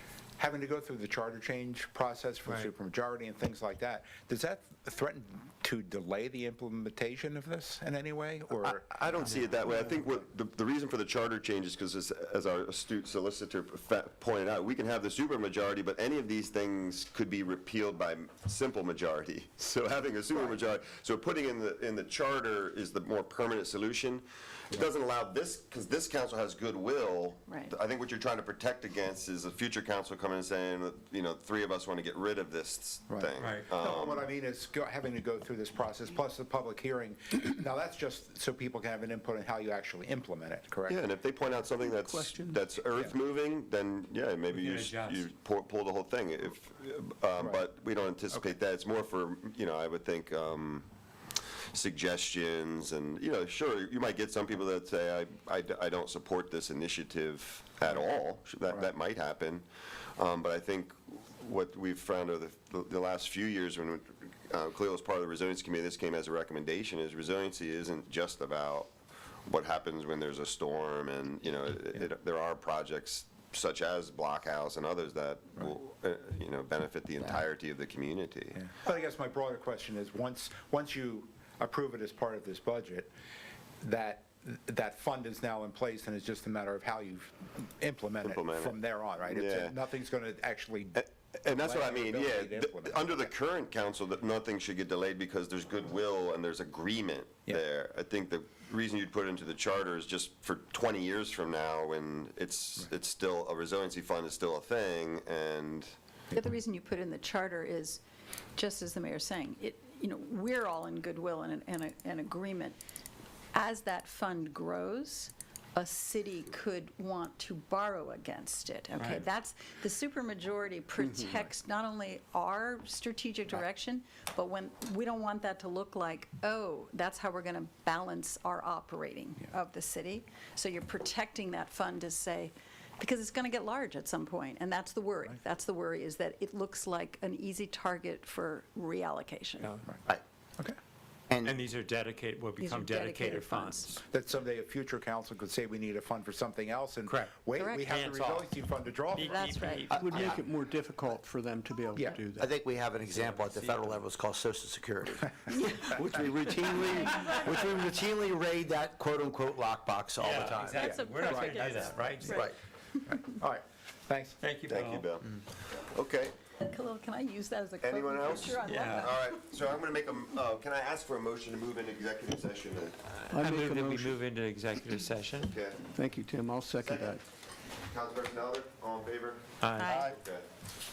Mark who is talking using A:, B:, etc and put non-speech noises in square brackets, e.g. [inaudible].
A: having to go through the charter change process for
B: Right.
A: supermajority and things like that, does that threaten to delay the implementation of this in any way, or?
C: I I don't see it that way. I think what, the, the reason for the charter change is because as, as our astute solicitor fa- pointed out, we can have the supermajority, but any of these things could be repealed by m- simple majority. [laughs] So having a supermajority, so putting in the, in the charter is the more permanent solution. It doesn't allow this, because this council has goodwill.
D: Right.
C: I think what you're trying to protect against is a future council coming and saying, that, you know, three of us want to get rid of this
A: Right.
E: Mm-hmm.
C: thing.
B: Right.
A: No,
C: um,
A: What I mean is go- having to go through this process, plus the public hearing. Now, that's just so people can have an input on how you actually implement it, correct?
C: Yeah, and if they point out something that's, that's earth-moving, then, yeah, maybe
B: can
C: you, s-
B: adjust.
C: you pull, pull the whole thing. If, um, but we don't anticipate that. It's more for, you know, I would think, um, suggestions and, you know, sure, you might get some people that say, I, I d- I don't support this initiative at all. That, that might happen. Um, but I think what we've found over the, the last few years when, uh, Cleo was part of the resilience committee, this came as a recommendation, is resiliency isn't just about what happens when there's a storm and, you know, it- it- there are projects such as Blockhouse and others that will, uh, you know, benefit the entirety of the community.
A: Yeah. But I guess my broader question is, once, once you approve it as part of this budget, that, that fund is now in place, and it's just a matter of how you implement
C: Implement
A: it
C: it.
A: from there on, right? It's-
C: Yeah. Eh.
A: Nothing's going to actually,
C: And that's what I
A: Delay
C: mean,
A: the
C: yeah,
A: ability to
C: th-
A: implement.
C: under the current council, that nothing should get delayed because there's goodwill and there's agreement
A: Yeah.
C: there. I think the reason you'd put it into the charter is just for twenty years from now, when it's, it's still, a resiliency fund is still a thing, and,
D: The other reason you put in the charter is, just as the mayor's saying, it, you know, we're all in goodwill and, and a- and agreement. As that fund grows, a city could want to borrow against it, okay?
B: Right. Mm-hmm.
D: That's, the supermajority protects not only our strategic direction, but when, we don't want that to look like, oh, that's how we're going to balance our operating of the city. So you're protecting that fund to say, because it's going to get large at some point, and that's the worry. That's the worry, is that it looks like an easy target for reallocation.
B: Yeah.
E: Right.
A: okay,
B: And these are dedicated, will
D: These are
B: become dedicated
D: dedicated
B: funds.
D: funds.
A: that someday a future council could say, we need a fund for something else, and
B: Correct.
A: wait, we
D: Correct.
A: have the
B: Hands off.
A: resiliency fund to draw from.
D: That's right.
B: Beep, beep,
F: Would make it more difficult for them to be able
A: Yeah.
F: to do
A: I
F: that.
E: I think we have an example at the federal
B: uh,
E: level, it's called social
B: [laughs]
E: security, which we routinely, which we routinely raid that quote-unquote lockbox all
B: Yeah,
E: the time.
B: exactly.
D: That's a
B: We're not going
D: perfect
B: to do that,
D: example.
B: right?
E: Right.
A: All right, thanks.
B: Thank you,
C: thank you,
B: Bill.
C: Bill. Mm. Okay.
D: Khalil, can I use that as a quote?
C: Anyone
D: in the
C: else?
D: future? I love
B: Yeah.
C: All
D: that.
C: right, so I'm gonna make a, m- uh, can I ask for a motion to move into executive session? uh,
B: I
F: make
B: move
F: a
B: that we
F: motion.
B: move into executive session.
C: Okay,
F: Thank you, Tim. I'll second
C: Second.
F: that.
C: Councilperson Eller, all in favor?
B: Aye.
D: Aye.